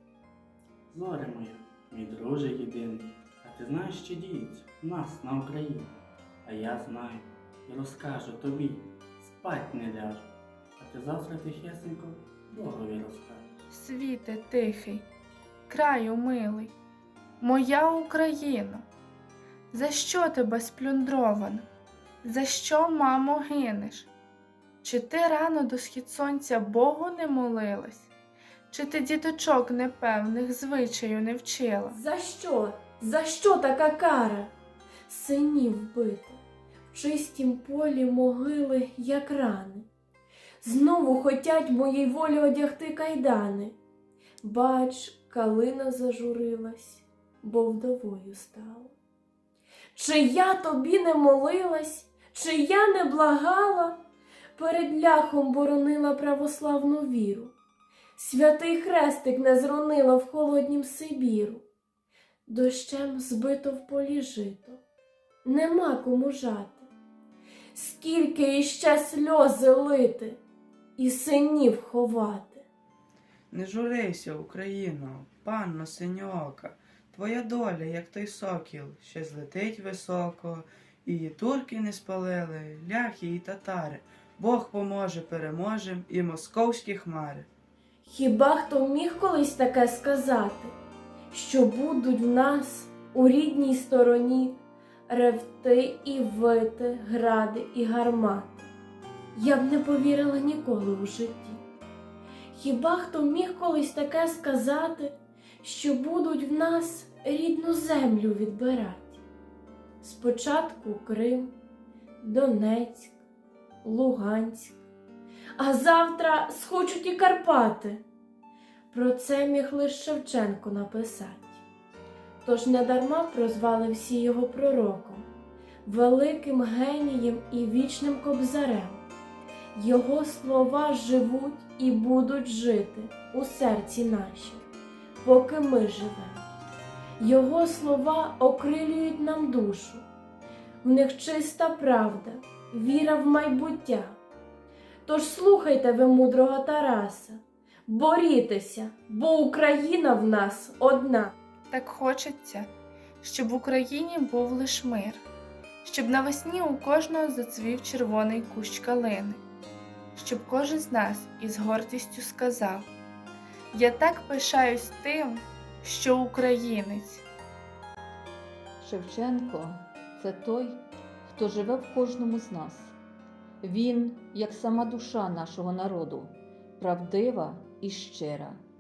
Зоре моя, мій друже єдиний, а ти знаєш, що діється в нас на Україні? А я знаю і розкажу тобі, спать не ляжу, а ти завтра тихесенько Богові розкажеш. Світе тихий, краю милий, моя Україна, за що тебе сплюндровано? За що, мамо, гинеш? Чи ти рано до схід сонця Богу не молилась? Чи ти діточок непевних звичаю не вчила? За що? За що така кара? Синів вбити, в чистім полі могили, як рани. Знову хотять моїй волі одягти кайдани. Бач, калина зажурилась, бо вдовою стала. Чи я тобі не молилась, чи я не благала, перед ляхом боронила православну віру, святий хрестик не зронила в холоднім Сибіру, дощем збито в полі жито, нема кому жати, скільки іще сльози лити і синів ховати. Не журися, Україно, панно синьока, твоя доля, як той сокіл, ще злетить високо, і турки не спалили, ляхи і татари. Бог поможе, переможем і московські хмари. Хіба хто міг колись таке сказати, що будуть в нас у рідній стороні ревти і вити, гради і гармати? Я б не повірила ніколи у житті. Хіба хто міг колись таке сказати, що будуть в нас рідну землю відбирати? Спочатку Крим, Донецьк, Луганськ, а завтра схочуть і Карпати. Про це міг лише Шевченко написати. Тож недарма прозвали всі його пророком, великим генієм і вічним кобзарем. Його слова живуть і будуть жити у серці нашій, поки ми живемо. Його слова окрилюють нам душу, в них чиста правда, віра в майбуття. Тож слухайте ви мудрого Тараса, борітеся, бо Україна в нас одна. Так хочеться, щоб в Україні був лиш мир, щоб навесні у кожного зацвів червоний кущ калини, щоб кожен з нас із гордістю сказав: Я так пишаюсь тим, що українець. Шевченко це той, хто живе в кожному з нас. Він, як сама душа нашого народу, правдива і щира.